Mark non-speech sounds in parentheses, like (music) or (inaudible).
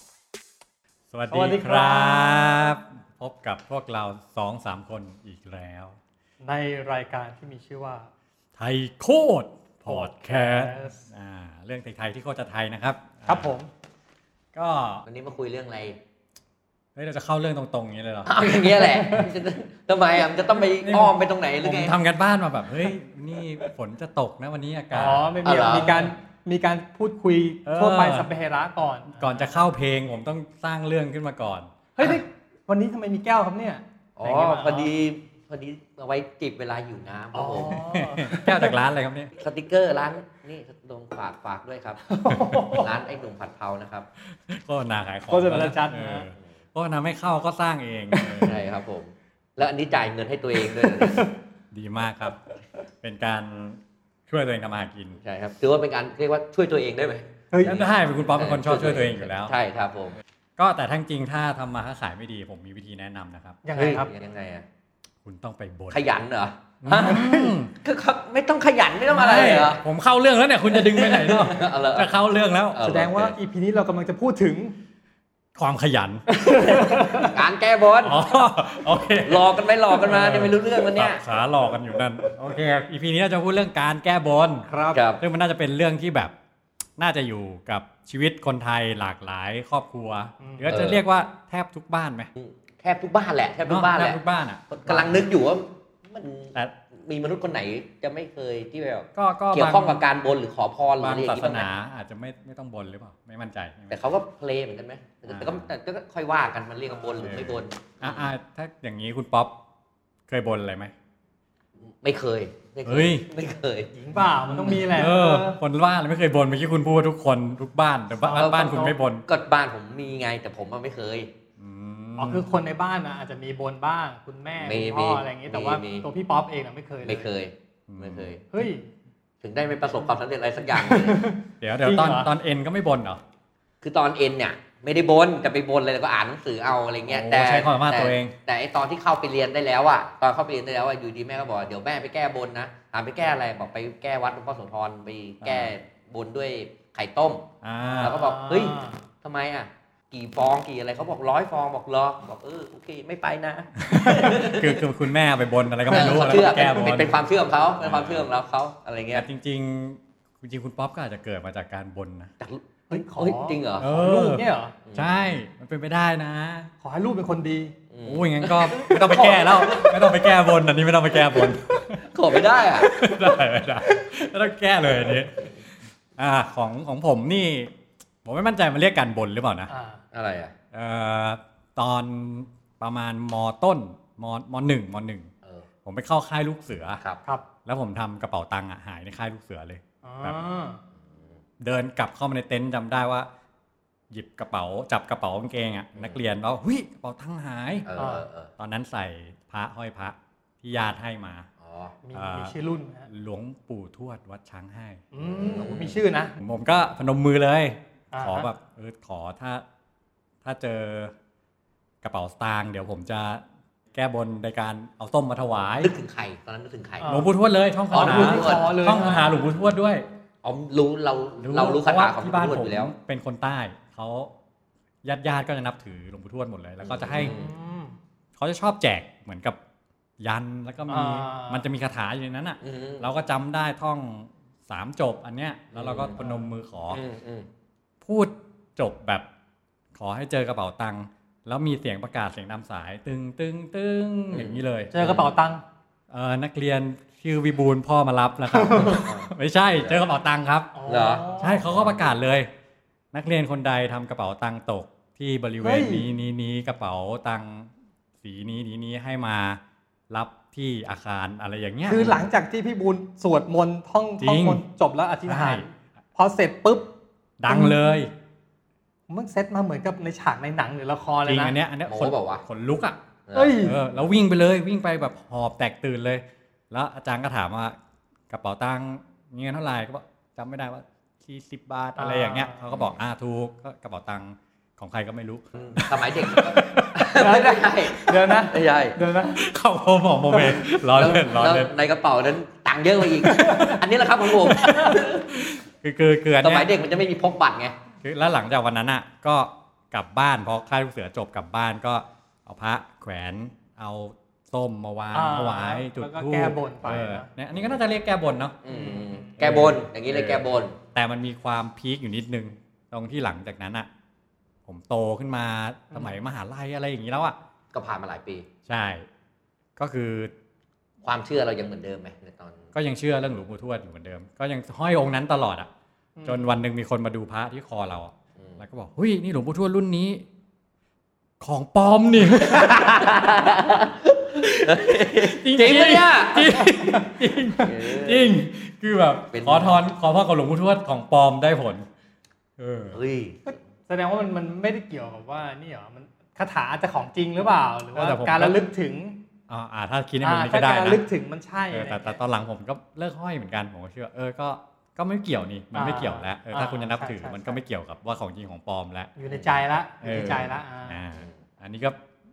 สวัส สวัสดี ดีค ค ร รั ับ พบกับพวกเราสองสามคนอีกแล้ว ในรายการที่มีชื่อว่า ไทยโคตรพอดแคสต์ Podcast อ่าเรื่องไทยๆที่โคตรจะไทยนะครับ ครับ อ่า ผม ก็ วันนี้มาคุยเรื่องอะไร เฮ้ยเราจะเข้าเรื่องตรงๆอย่างนี้เลยเหรอ เอาอย่างเงี้ยแหละ (laughs) จะทำไมอ่ะมันจะต้องไปอ้อมไปตรงไหนหรื ผ อ ม ไง ทำกันบ้านมาแบบ เฮ้ย นี่ฝนจะตกนะวันนี้อากาศ อ๋อไม่มี อ่ะเหรอ มีการมีการพูดคุย เออ ทั่วไปสัพเพเหระก่อน ก่อนจะเข้าเพลงผมต้องสร้างเรื่องขึ้นมาก่อน (laughs) เฮ้ยนี่วันนี้ทำไมมีแก้วครับเนี่ยะอ๋อไรย่างเงี้ยมา พอดี พอดีเอาไว้จิบเวลาอยู่น้ำค อ๋ รั อบ ผม แก้วจากร้านอะไรครับเนี่ย สติกเกอร์ร้านนี่ตรงฝากฝากด้วย (laughs) ครับ ร้านไอ้หนุ่มผัดเผานะครับ โฆษณาขายของ โฆษณาจัด เออนะโฆษณาไม่เข้าก็สร้างเองเออ ใช่ครับผม แล้วอันนี้จ่ายเงินให้ตัวเองด้วย (laughs) นะเนี่ย ดีมากครับ เป็นการช่วยตัวเองทำมาหากิน ใช่ครับถือว่าเป็นการเรียกว่าช่วยตัวเองได้ไหม เฮ้ย ได้เป็นคุณป๊อปเป็นคนชอบช่วยตัวเองอยู่แล้ว ใช่ครับผม ก็แต่ทั้งจริงถ้าทำมาค้าขายไม่ดี ผมมีวิธีแนะนำนะครับ ยังไงครับ เฮ้ยยังไงอ่ะ คุณต้องไปบน ขยันเหร (laughs) อ อื ฮะ ม ก็ครับไม่ต้องขยันไม่ต้องอะไรเหรอ ม่ผมเข้าเรื่องแล้วเนี่ยคุณจะดึงไปไหนเนาะ เอาเหรอ จะเข้าเรื่องแล้ว เออ แสดงว่า EP นี้เรากำลังจะพูดถึง ความขยัน การแก้บน อ๋อโอเค หลอกกันไปหลอกกันมาเนี่ยไม่รู้เรื่องวันเนี้ย ขาหลอกกันอยู่นั่นโอเคอีพีนี้เราจะพูดเรื่องการแก้บน ครับ ครับ ซึ่งมันน่าจะเป็นเรื่องที่แบบน่าจะอยู่กับชีวิตคนไทยหลากหลายครอบครัวหรือว่าจะเรียกว่าแทบทุกบ้านไหม แทบทุกบ้านแหละแทบทุกบ้าน เอะ แห แทบ ละ ทุกบ้านอ่ะ กำลังนึกอยู่ว่ามัน แต่ มีมนุษย์คนไหนจะไม่เคยที่แบบ ก็ก็ เกี่ยว บา ข้องกับการบนหรือขอพรหรืออะ บาง ไรอย่า ศาง ส นี้บ้างไหม นาอาจจะไม่ไม่ต้องบนหรือเปล่า ไม่มั่นใจไม่มั่ แต่ นใจ เขาก็เพลงเหมือนกันไหม อ่า แต่ก็แต่ก็ค่อยว่ากันมันเรียกว่าบนหรือไม่บน อ่ะอ่ะถ้าอย่างนี้คุณป๊อปเคยบนอะไรไหม ไม่เคยไม่เค เฮ้ย ไม่เคย หญิงเปล่ามันต้องมีแหละ เออ เออ คนว่าเลยไม่เคยบนเมื่อกี้คุณพูดว่าทุกคนทุกบ้านแต่บ้าน เออ บ้าน ต้อง คุณไม่บน ก็บ้านผมมีไงแต่ผมอะไม่เคย ม อ๋อคือคนในบ้านนะอาจจะมีบนบ้างคุณแม่ มี คุณพ่อ มี อะไรอย่างเงี้ย มี แต่ว่า มี ตัวพี่ป๊อปเองน่ะไม่เคยล ไม่เคยไม่เคย เฮ้ย ถึงได้ไม่ประสบความสำเร็จอะไรสักอย่างเลย เดี๋ยวเดี๋ยว จริง ตอน เหรอ ตอนเอ็นก็ไม่บนเหรอ คือตอนเอ็นเนี่ย ไม่ได้บนแต่ไปบนเลยแล้วก็อ่านหนังสือเอาอะไรเงี้ย โอ้ แต่ ใช้ความสามารถตัวเอง แต่ไอตอนที่เข้าไปเรียนได้แล้วอะตอนเข้าไปเรียนได้แล้วอะอยู่ดีแม่ก็บอกว่าเดี๋ยวแม่ไปแก้บนนะถามไปแก้อะไรบอกไปแก้วัดหลวงพ่อโสธรไปแก้บนด้วยไข่ต้ม อ่า แล้วก็บอกเฮ้ยทำไมอะกี่ฟองกี่อะไรเขาบอกร้อยฟองบอกเหรอบอกเออโอเคไม่ไปนะ คือคือคุณแม่ไปบนอะไรก็ไม่รู้แล้วเขาเชื่อ ก็แก้บ เป็น นเป็นความเชื่อของเขาเป็นความเชื่อของเราเขาอะไรเงี้ย แต่จริงๆจริงๆคุณป๊อปก็อาจจะเกิดมาจากการบนนะ เฮ้ยขอ เฮ้ยจริงเหรอ เอ ขอ อ ลูกเนี่ยเหรอ ใช่ มันเป็นไปได้นะ ขอให้ลูกเป็นคนดี อืม โอ้ยงั้นก็ ไม่ต้องไปแก้แล้ว ไม่ต้องไปแก้บนอันนี้ไม่ต้องไปแก้บน ขอไม่ได้อะ ได้ไม่ได้ไม่ต้องแก้เลยอันนี้อ่าของของผมนี่ ผมไม่มั่นใจมันเรียกการบนหรือเปล่านะ อ่า อะไรอะ เอ่อตอนประมาณมต้นมมหนึ่งมหนึ่ง เออ ผมไปเข้าค่ายลูกเสือ ครับ ครับ แล้วผมทำกระเป๋าตังค์อะหายในค่ายลูกเสือเลย อ่ แบบ า เดินกลับเข้ามาในเต็นท์จำได้ว่า หยิบกระเป๋าจับกระเป๋ากางเกงอะนักเรียนแล้วหุ้ยกระเป๋าตังค์หาย เออเออเออ ตอนนั้นใส่พระห้อยพระที่ญาติให้มา อ๋อ มี อ่ามี มีชื่อรุ่นนะฮะ หลวงปู่ทวดวัดช้างให้ อืมมีชื่อนะ ผมก็พนมมือเลย อ่าฮะ ขอแบบเออขอถ้าถ้าเจอกระเป๋าสตางค์เดี๋ยวผมจะแก้บนในการเอาส้มมาถวาย นึกถึงใครตอนนั้นนึกถึงใคร อ่า หลวงปู่ทวดเลยท่อง อ๋อ คาถา คุณที่ขอเลย ท่องคาถาหลวงปู่ทวดด้วย อ๋อรู้เราเรารู้คาถาของ เพะว่ พี่ ที่บ้าน ทวด ผ อ ม ยู่แล้ว เป็นคนใต้เขาญาติญาติๆก็จะนับถือหลวงปู่ทวดหมดเลย แล้วก็จะให้ อื อืม เขาจะชอบแจกเหมือนกับยันต์แล้วก็มี อ่ามั มันจะมีคาถาอยู่ในนั้นอ่ะ อืม เราก็จำได้ท่องสามจบอันเนี้ย แล้วเราก็ อืม พนมมือขออ มอืม พูดจบแบบ ขอให้เจอกระเป๋าตังค์แล้วมีเสียงประกาศเสียงนำสาย ตึงตึงตึงอย่างนี้เลย เจอกระเป๋าตังค์ เออนักเรียนชื่อวิบูลย์พ่อมารับนะครับ (laughs) ไม่ใช่เจอกระเป๋าตังค์ครับ เหรอ ใช่เขาก็ประกาศเลย นักเรียนคนใดทำกระเป๋าตังค์ตกที่บริเวณนี้นี้นี้กระเป๋าตังค์สีนี้นี้นี้ให้มารับที่อาคารอะไรอย่างเงี้ย คือหลังจากที่พี่บูลสวดมนต์ท่อง จริง ท่องมนต์จบแล้วอธิษฐาน ใช่ พอเสร็จปุ๊บ ดังเลย มึงเซตมาเหมือนกับในฉากในหนังหรือละครเล จริ ย ง นะ อันเนี้ยอันเนี้ย โม้ ขน เปล่าวะ ขนลุกอ่ะ เอ้ย เออแล้ววิ่งไปเลยวิ่งไปแบบหอบแตกตื่นเลย แล้วอาจารย์ก็ถามว่ากระเป๋าตังค์มีเงินเท่าไหร่ก็บอกจำไม่ได้ว่าสี่สิบบาทอะไรอย่างเงี้ยเขาก็บอกอ่าถูกก็กระเป๋าตังค์ ของใครก็ไม่รู้ อืมสมัยเด็ก ไม่ได้ เดี๋ยวนะ ไม่ใช่ เดี๋ยวนะ ของผมของผมเอง (laughs) ร้อน แล้ว เล่นร้อน แล้ว เล่น ในกระเป๋านั้นตังค์เยอะกว่าอี (laughs) ก อันนี้แหละครับของผม คือคือคืออัน ส เนี้ มัย ย เด็กมันจะไม่มีพกบัตรไง คือแล้วหลังจากวันนั้นอ่ะ ก็กลับบ้านพอค่ายลูกเสือจบกลับบ้านก็เอาพระแขวนเอาส้มมาวาง อ่า ถวายจุด แล้วก็ ธูป แก้บนไป เออ นะ เนี่ยอันนี้ก็น่าจะเรียกแก้บนเนาะ อืมแกบนอย่างนี้เลยแกบน แต่มันมีความพีคอยู่นิดนึง ตรงที่หลังจากนั้นอ่ะ ผมโตขึ้นมาสมัยมหาลัยอะไรอย่างนี้แล้วอ่ะ ก็ผ่านมาหลายปี ใช่ ก็คือ ความเชื่อเรายังเหมือนเดิมไหมในตอน ก็ยังเชื่อเรื่องหลวงปู่ทวดอยู่เหมือนเดิม ก็ยังห้อยองค์นั้นตลอดอ่ะ อืม จนวันหนึ่งมีคนมาดูพระที่คอเราอะ อืม แล้วก็บอกเฮ้ยนี่หลวงปู่ทวดรุ่นนี้ ของปลอมนี่ จริง (laughs) จริงปะเนี่ย จริงจริงจริงคือแบบ เป็น ขอทอนขอพ่อกับหลวงปู่ทวดของปลอมได้ผล เออ เฮ้ย แสดงว่ามันมันไม่ได้เกี่ยวกับว่านี่เหรอมันคาถาอาจจะของจริงหรือเปล่า หรือเอว่าอแต่ผม การระลึกถึง อ่าอ่าถ้าคิดในมุม อ่า นี้ ถ้า ก็ได้ การระ นะ ลึกถึงมันใช่ เออแต่ อะไร แต่ เงี้ย ตอนหลังผมก็เลิกห้อยเหมือนกันผมก็เชื่อเออก็ก็ไม่เกี่ยวนี่มันไม่ อ่า เกี่ยวแล้วเออถ้า อ่า คุณจะนับ ใช่ ถือ ใช่ มัน ใช่ ก็ไม่เกี่ยวกับว่าของจริงของปลอมแล้ว อยู่ในใจละ เอออ ยู่ในใจละอ่า อ่าอันนี้ก็